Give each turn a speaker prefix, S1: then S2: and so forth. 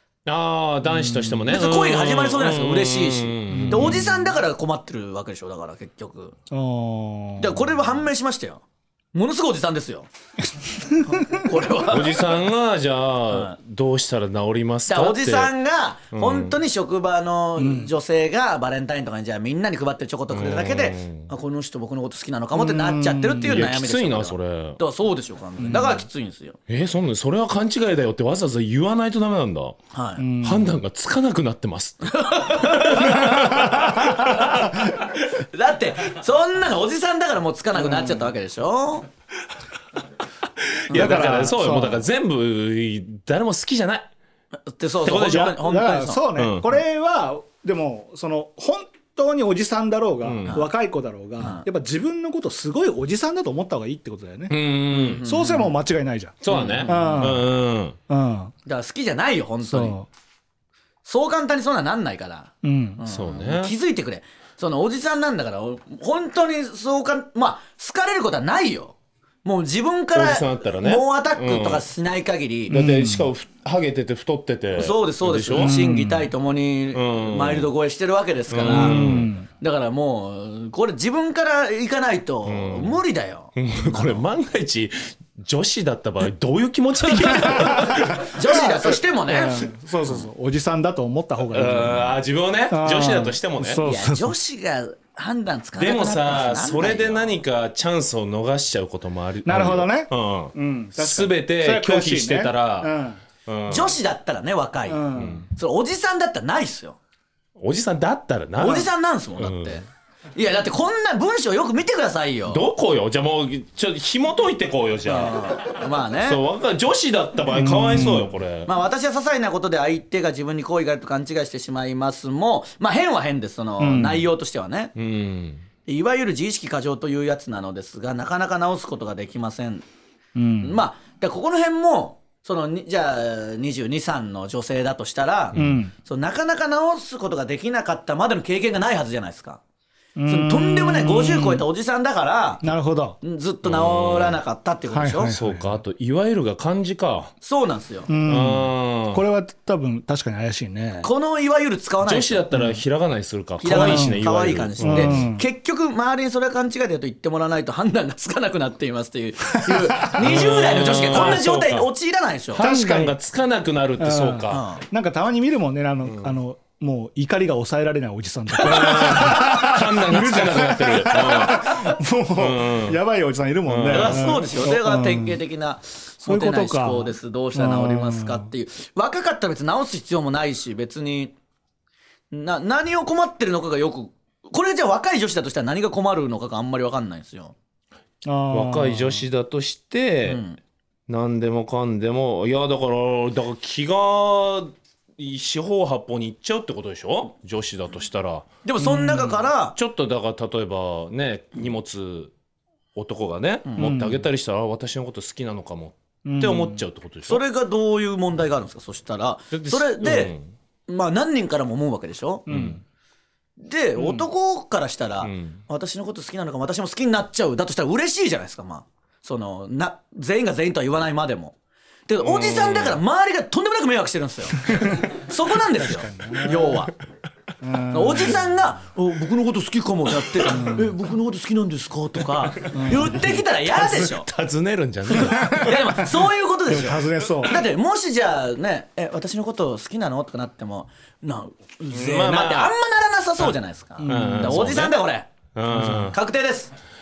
S1: ああ、男子としてもね。
S2: 別に恋が始まりそうじゃないですか
S1: ん
S2: 嬉しいし
S1: うん
S2: でおじさんだから困ってるわけでしょだから結局
S3: あー
S2: だからこれは判明しましたよものすごいおじさんで すよこれは
S1: おじさんが、じゃ
S2: は
S1: あ、どうしたら治ります
S2: だか
S1: からっ
S2: お
S1: て。
S2: じさんが本当に職場の女性がバレンタインとかにじゃあみんなに配ってるチョコとくれるだけで、あこの人僕のこと好きなのかもってなっちゃってるっていう
S1: いや
S2: 悩み
S1: き
S2: です
S1: つい
S2: よ
S1: な、
S2: こ
S1: そ
S2: れは
S1: れ
S2: だ。からそうでしょう完全にだからきついんですよ、
S1: え、そんな、それは勘違いだよってわざわざ言わないとダメなんだ。
S2: はい
S1: 判断がつかなくなってます。
S2: だってそんなのおじさんだからもうつかなくなっちゃったわけでしょ、
S1: いや、だか、
S3: だからら
S1: そうよ、もう
S3: そ
S1: だ
S3: う
S1: から全部、誰も好きじゃない。
S2: ってそう
S1: って
S2: そう
S1: こと
S2: 本
S1: でしょ
S2: 当に
S3: だか
S2: 本当
S3: ら
S2: にそう
S3: そうね、
S1: うん
S3: これはでもその本当におじさんだろうが、若い子だろうが、やっぱ自分のことすごいおじさんだと思った方がいいってことだよね、
S1: うん。
S3: そうすればもう間違いないじゃん
S1: そうだね。
S3: う
S1: うん。
S3: うん、
S2: だから好きじゃないよ本当に
S3: そ
S2: そう簡単にそんなんなんないから
S3: ううん
S1: そうね。
S2: 気づいてくれそのおじさんなんだからお本当にそうかまあ好かれることはないよもう自分から
S1: おじさんだったらね
S2: 猛アタックとかしない限り、
S1: だってしかもふハゲてて太ってて
S2: そうですそうです
S1: しょ
S2: 心技体ともに
S1: うん
S2: マイルド超えしてるわけですから、だからもうこれ自分から行かないと無理だよ、
S1: これ万が一女子だった場合どういう気持ちで聞いてる
S2: 女子だとしてもね、
S3: そうそうそうおじさんだと思った方がいいんだよ
S1: あー自分をね
S3: あー
S1: 女子だとしてもね
S3: そう
S2: いや女子が判断つかなく
S1: で
S2: な
S1: も
S2: ったら
S1: さそれで
S2: なんない
S1: 何
S2: よ
S1: かチャンスを逃しちゃうこともある
S3: なるほどね
S1: うん
S3: うん確か
S1: 全
S3: にそれ
S1: て
S3: は
S1: 拒
S3: 悔しいね
S1: 否してたら
S2: 女子だったらね若い、
S3: うん、うん
S2: それおじさんだったらないっすよ
S1: おじさんだったらな
S2: おじさんなんですもんだって、いやだってこんな文章よく見てくださいよ
S1: どこよじゃあもうちょっと紐解いてこうよじゃ
S2: まあね
S1: あそう若い女子だった場合かわいそうよこれ
S2: まあ私は些細なことで相手が自分に好意があると勘違いしてしまいますもまあ変は変ですその内容としてはね、
S1: うん
S2: いわゆる自意識過剰というやつなのですがなかなか直すことができません、まあだからここの辺もそのにじゃあ223の女性だとしたら、そのなかなか直すことができなかったまでの経験がないはずじゃないですかそのとんでもない50超えたおじさんだから
S3: なるほど
S2: ずっと治らなかったってことでしょ、
S3: はいはい
S1: そうかあといわゆるが漢字か
S2: そうなんですよ、
S1: うん
S3: これは多分確かに怪しいね
S2: このいわゆる使わない
S1: 女子だったらひらがなにするか
S2: ひら
S1: 可
S2: がな
S1: 愛いしね
S2: 可愛い
S1: わゆ
S2: 感
S1: る
S2: じで、
S3: うん
S2: 結局周りにそれは勘違いだと言ってもらわないと判断がつかなくなっていますと いういう20代の女子がこんな状態に陥らないでしょ
S3: か
S1: 判断がつかなくなるってそうか
S3: なんかたまに見るもんねあの、あのもう怒りが抑えられないおじさんとか
S1: 判断がつかなくなってる
S3: もうやばいおじさんいるもんね、
S2: だからそうですよだから
S3: う
S2: 典
S3: ん
S2: 型的な
S3: うい
S2: モ
S3: うこ
S2: テ
S3: とか
S2: ない思考ですどうしたら治りますかっていう若かったら別に治す必要もないし別にな何を困ってるのかがよくこれじゃあ若い女子だとしたら何が困るのかがあんまり分かんないんですよ
S3: あー
S1: 若い女子だとして、何でもかんでもいやだからだから気が四方八方に行っちゃうってことでしょ女子だとしたら
S2: でもその中から
S1: ちょっとだから例えばね荷物男がね、持ってあげたりしたらあ私のこと好きなのかもって思っちゃうってことでしょ、
S2: それがどういう問題があるんですかそしたら
S1: だって
S2: それで、まあ何人からも思うわけでしょ、で、男からしたら、
S1: ん
S2: 私のこと好きなのか私も好きになっちゃうだとしたら嬉しいじゃないですかまあそのな全員が全員とは言わないまでも。でおじさんだから周りがとんでもなく迷惑してるんですよそこなんですよ要はおじさんが「お僕のこと好きかも」ってやって「え僕のこと好きなんですか?」とか言ってきたら嫌でしょ
S1: 尋ねるんじゃねえよ
S2: いやでもそういうことでしょ
S3: 尋ねそう
S2: だってもしじゃあねえ私のこと好きなのとかなってもなうぜえな
S1: まあ
S2: ってあんま
S1: まあ
S2: ならなさそうじゃないですか,、だからおじさんだよこれ、
S1: うん
S2: 確定です、